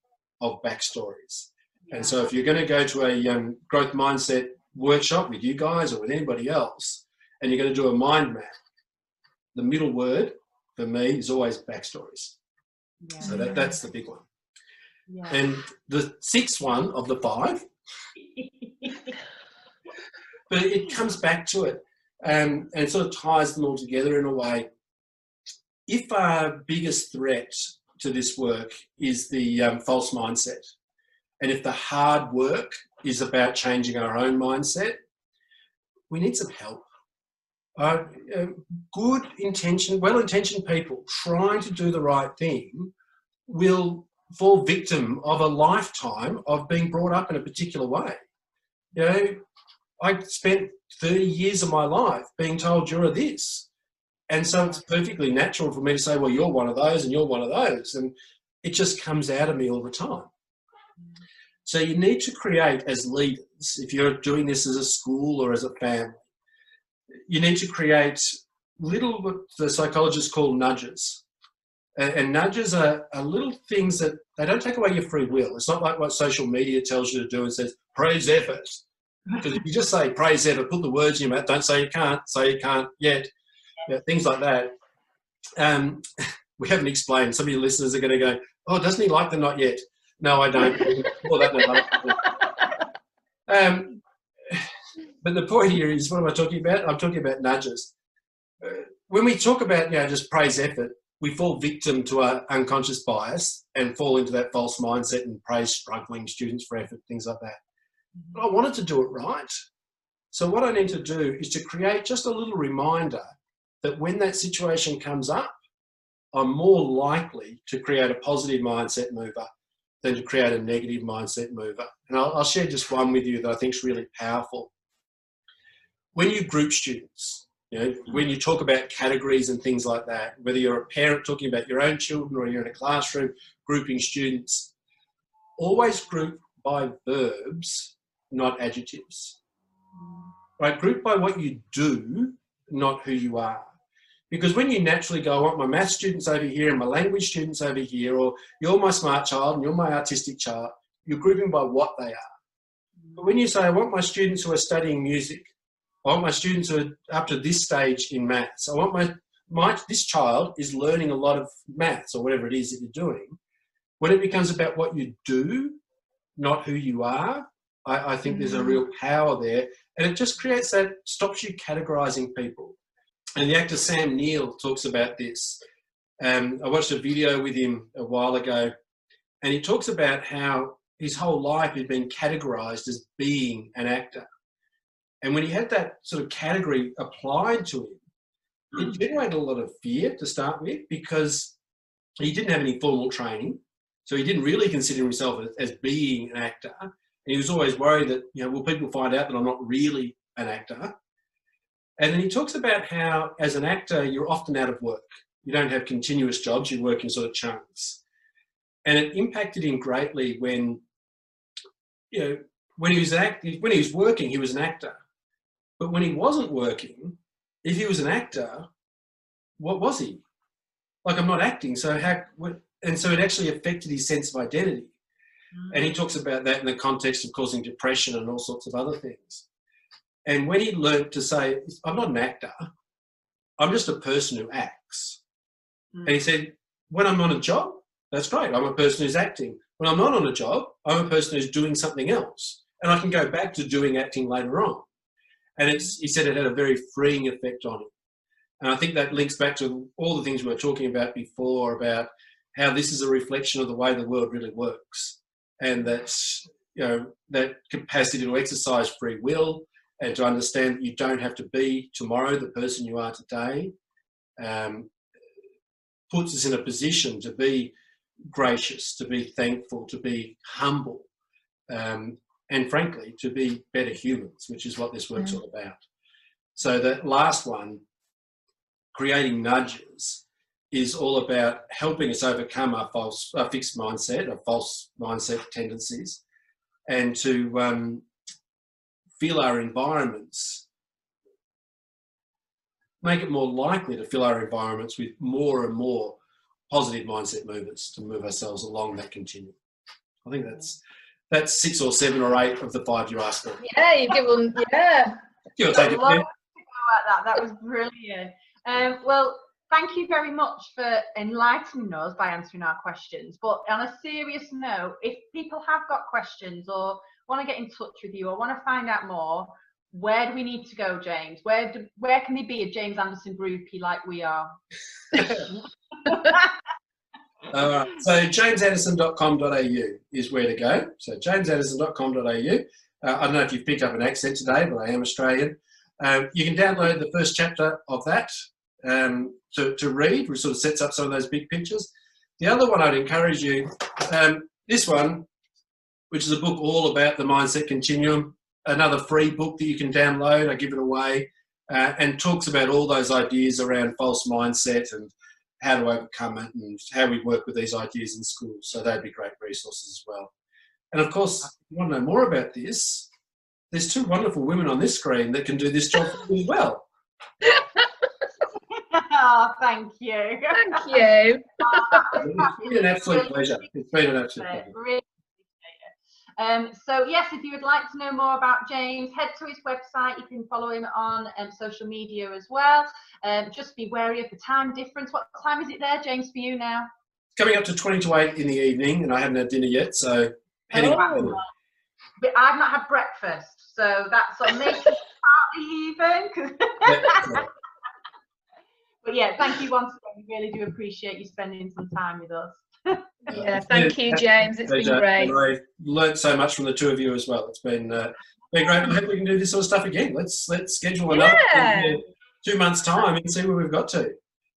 of backstories. And so if you're going to go to a um, growth mindset workshop with you guys or with anybody else, and you're going to do a mind map, the middle word for me is always backstories. Yeah. So that, that's the big one. Yeah. And the sixth one of the five, but it comes back to it um, and sort of ties them all together in a way. If our biggest threat to this work is the um, false mindset, and if the hard work is about changing our own mindset, we need some help. Uh, uh, good intention, well intentioned people trying to do the right thing will fall victim of a lifetime of being brought up in a particular way. You know, I spent 30 years of my life being told you're this. And so it's perfectly natural for me to say, well, you're one of those and you're one of those. And it just comes out of me all the time. So you need to create as leaders, if you're doing this as a school or as a family, you need to create little what the psychologists call nudges. And, nudges are, are little things that they don't take away your free will. It's not like what social media tells you to do and says, praise effort. Because if you just say praise effort, put the words in your mouth, don't say you can't, say you can't yet, things like that. Um, we haven't explained. Some of your listeners are going to go, oh, doesn't he like the not yet? No, I don't. um, but the point here is, what am I talking about? I'm talking about nudges. Uh, when we talk about, you know, just praise effort, we fall victim to our unconscious bias and fall into that false mindset and praise struggling students for effort, things like that. But I wanted to do it right. So what I need to do is to create just a little reminder that when that situation comes up, I'm more likely to create a positive mindset mover than to create a negative mindset mover. And I'll, I'll share just one with you that I think is really powerful. When you group students, you know, when you talk about categories and things like that, whether you're a parent talking about your own children or you're in a classroom grouping students, always group by verbs, not adjectives. Right? Group by what you do, not who you are. Because when you naturally go, I want my math students over here and my language students over here, or you're my smart child and you're my artistic child, you're grouping by what they are. But when you say, I want my students who are studying music, I want my students who are up to this stage in maths, I want my, my this child is learning a lot of maths or whatever it is that you're doing. When it becomes about what you do, not who you are, I, I think there's a real power there. And it just creates that, stops you categorizing people. And the actor Sam Neill talks about this. Um, I watched a video with him a while ago, and he talks about how his whole life had been categorized as being an actor. And when he had that sort of category applied to him, it hmm. generated a lot of fear to start with because he didn't have any formal training. So he didn't really consider himself as, as being an actor. And he was always worried that, you know, will people find out that I'm not really an actor? And then he talks about how, as an actor, you're often out of work. You don't have continuous jobs, you work in sort of chunks. And it impacted him greatly when, you know, when he was act, when he was working, he was an actor. But when he wasn't working, if he was an actor, what was he? Like I'm not acting, so how? What, and so it actually affected his sense of identity. Mm. And he talks about that in the context of causing depression and all sorts of other things. And when he learned to say, I'm not an actor, I'm just a person who acts. Mm. And he said, when I'm on a job, that's great. I'm a person who's acting. When I'm not on a job, I'm a person who's doing something else. And I can go back to doing acting later on. And he said it had a very freeing effect on him. And I think that links back to all the things we were talking about before about how this is a reflection of the way the world really works. And that, you know, that capacity to exercise free will, and to understand that you don't have to be tomorrow the person you are today um, puts us in a position to be gracious, to be thankful, to be humble, um, and frankly, to be better humans, which is what this work's mm. all about. So, the last one, creating nudges, is all about helping us overcome our false, our fixed mindset, our false mindset tendencies, and to um, fill our environments, make it more likely to fill our environments with more and more positive mindset movers to move ourselves along that continuum. I think that's that's six or seven or eight of the five you asked for. Yeah, you give them, yeah. You'll take it. That. that was brilliant. Um, well, thank you very much for enlightening us by answering our questions. But on a serious note, if people have got questions or want to get in touch with you or want to find out more, where do we need to go, James? Where do, where can they be a James Anderson groupie like we are? All right. So jamesanderson.com.au is where to go. So jamesanderson.com.au. Uh, I don't know if you've picked up an accent today, but I am Australian. Um, you can download the first chapter of that um, to, to read, which sort of sets up some of those big pictures. The other one I'd encourage you, um, this one, which is a book all about the mindset continuum, another free book that you can download. I give it away uh, and talks about all those ideas around false mindset and how to overcome it and how we work with these ideas in schools. So they'd be great resources as well. And of course, if you want to know more about this, there's two wonderful women on this screen that can do this job as well. oh, thank you. Thank you. it's been an absolute pleasure. It's been an absolute pleasure. Really um, so yes, if you would like to know more about James, head to his website. You can follow him on um, social media as well. Um, just be wary of the time difference. What time is it there, James, for you now? Coming up to 20 to 8 in the evening, and I haven't had dinner yet, so heading oh. But I've not had breakfast, so that's on me partly even. but yeah, thank you once again. We really do appreciate you spending some time with us. Yeah, thank you, James. It's been great. I learned so much from the two of you as well. It's been uh, been great. I hope we can do this sort of stuff again. Let's let's schedule another yeah. two months time and see where we've got to.